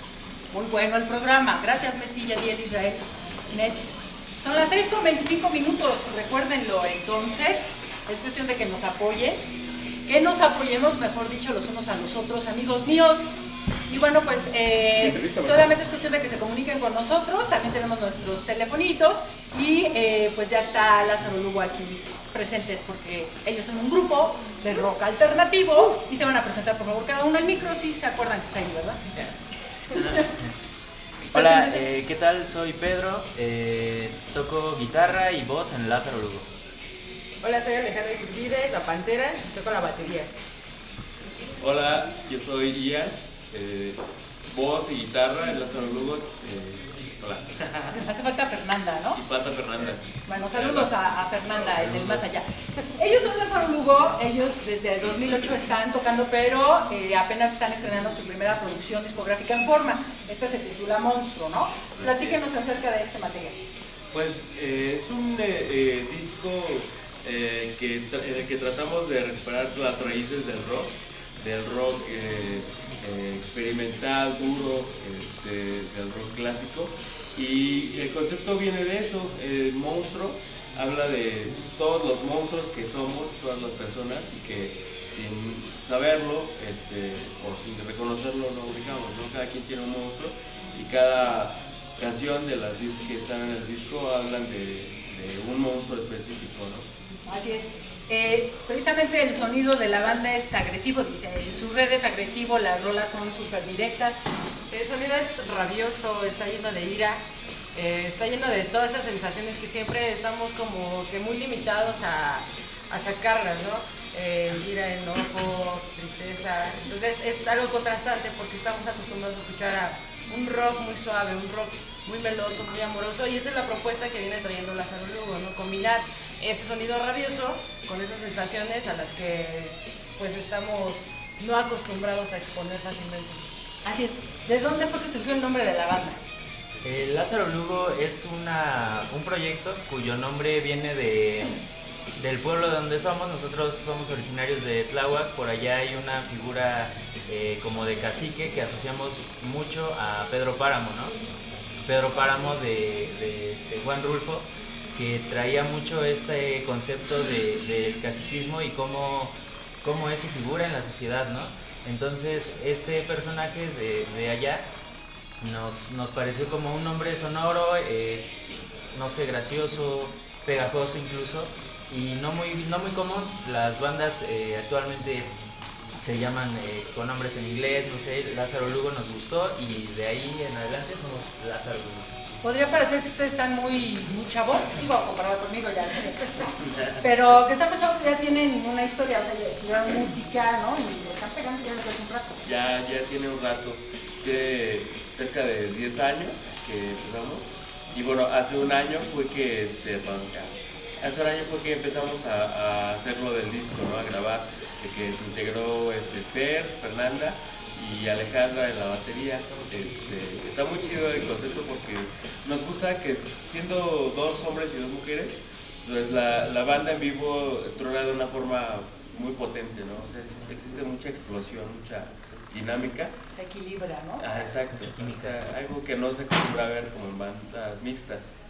Muy bueno el programa. Gracias, Messi Yadiel Israel. Net. Son las 6 con 25 minutos, recuérdenlo. Entonces, es cuestión de que nos apoyen. Que nos apoyemos, mejor dicho, los unos a los otros, amigos míos. Y bueno, pues eh, solamente es cuestión de que se comuniquen con nosotros. También tenemos nuestros telefonitos. Y eh, pues ya está Lázaro Lugo aquí presentes porque ellos son un grupo de rock alternativo y se van a presentar por favor cada uno al micro si se acuerdan que está ahí, ¿verdad? Hola, eh, ¿qué tal? Soy Pedro, eh, toco guitarra y voz en Lázaro Lugo. Hola, soy Alejandra Iturbide, la Pantera, y toco la batería. Hola, yo soy Ian, eh, voz y guitarra en Lázaro Lugo, Hola. Hace falta Fernanda, ¿no? Y Pata Fernanda. Bueno, saludos a, a Fernanda, el más allá. Ellos son Lázaro Lugo, ellos desde 2008 están tocando, pero eh, apenas están estrenando su primera producción discográfica en forma. Esta se titula Monstruo, ¿no? Platíquenos acerca de este material. Pues eh, es un eh, eh, disco eh, que, en el que tratamos de recuperar las raíces del rock, del rock experimental, duro, este, del rock clásico. Y el concepto viene de eso, el monstruo habla de todos los monstruos que somos, todas las personas, y que sin saberlo este, o sin reconocerlo lo ubicamos, ¿no? Cada quien tiene un monstruo y cada canción de las que están en el disco hablan de, de un monstruo específico, ¿no? Así es. Eh, precisamente el sonido de la banda es agresivo, dice, en sus redes agresivo, las rolas son súper directas. El sonido es rabioso, está lleno de ira, eh, está lleno de todas esas sensaciones que siempre estamos como que muy limitados a, a sacarlas, ¿no? Eh, ira, enojo, tristeza. Entonces es algo contrastante porque estamos acostumbrados a escuchar a un rock muy suave, un rock muy meloso, muy amoroso y esa es la propuesta que viene trayendo Lázaro Lugo, ¿no? Combinar ese sonido rabioso con esas sensaciones a las que pues estamos no acostumbrados a exponer fácilmente. Así es. ¿De dónde fue que surgió el nombre de la banda? El Lázaro Lugo es una, un proyecto cuyo nombre viene de, del pueblo de donde somos. Nosotros somos originarios de Tláhuac. Por allá hay una figura eh, como de cacique que asociamos mucho a Pedro Páramo, ¿no? Pedro Páramo de, de- de Juan Rulfo, que traía mucho este concepto de- del caciquismo y cómo, cómo es figura en la sociedad, ¿no? Entonces, este personaje de, allá nos, nos pareció como un nombre sonoro, eh, no sé, gracioso, pegajoso incluso, y no muy, no muy común. Las bandas eh, actualmente se llaman eh, con nombres en inglés, no sé, Lázaro Lugo nos gustó y de ahí en adelante somos Lázaro Lugo. Podría parecer que ustedes están muy, muy chavos, digo, comparado conmigo ya, pero que están muy chavos que ya tienen una historia, o sea, ya estudiaron música, ¿no? Y están pegando ya desde hace un rato. Ya, ya tiene un rato, tiene cerca de 10 años que empezamos. Y bueno, hace un año fue que este, ya. hace un año fue que empezamos a, a hacer lo del disco, ¿no? A grabar, de que se integró este, Fer, Fernanda y Alejandra en la batería. Este, está muy chido el concepto porque nos gusta que siendo dos hombres y dos mujeres, pues la, la banda en vivo trona de una forma muy potente, ¿no? O sea, ex- existe mucha explosión, mucha dinámica. Se equilibra, ¿no? Ah, exacto. O sea, algo que no se acostumbra a ver como en bandas mixtas.